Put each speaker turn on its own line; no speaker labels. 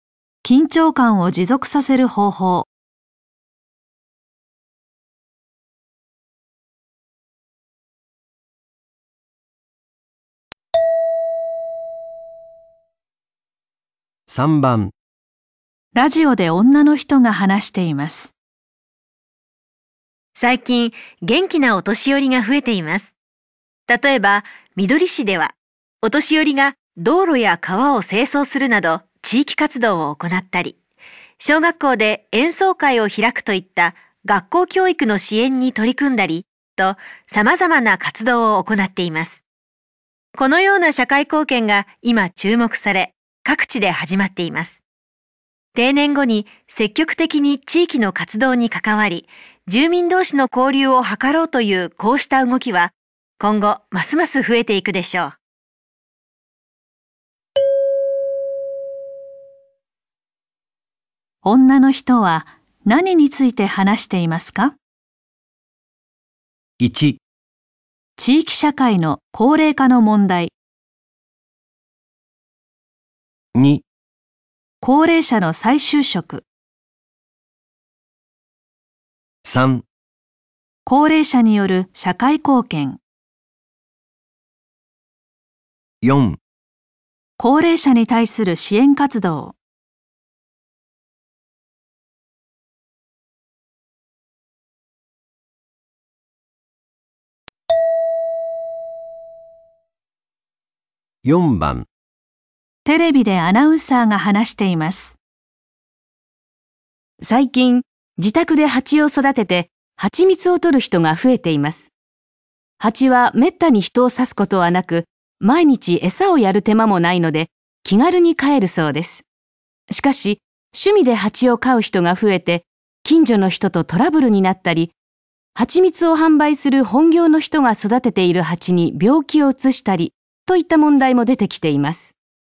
緊張感を持続させる方法。
3番、
ラジオで女の人が話しています。
最近、元気なお年寄りが増えています。例えば、緑市では、お年寄りが道路や川を清掃するなど地域活動を行ったり、小学校で演奏会を開くといった学校教育の支援に取り組んだり、と様々な活動を行っています。このような社会貢献が今注目され、各地で始まっています。定年後に積極的に地域の活動に関わり、住民同士の交流を図ろうというこうした動きは、今後ますます増えていくでしょう。
女の人は何について話していますか
？1、
地域社会の高齢化の問題、
2、
高齢者の再就職、
3、
高齢者による社会貢献、
4、
高齢者に対する支援活動、
4番、
テレビでアナウンサーが話しています。
最近、自宅で蜂を育てて蜂蜜を取る人が増えています。蜂はめったに人を刺すことはなく、毎日餌をやる手間もないので、気軽に飼えるそうです。しかし、趣味で蜂を飼う人が増えて、近所の人とトラブルになったり、蜂蜜を販売する本業の人が育てている蜂に病気を移したり、といった問題も出てきています。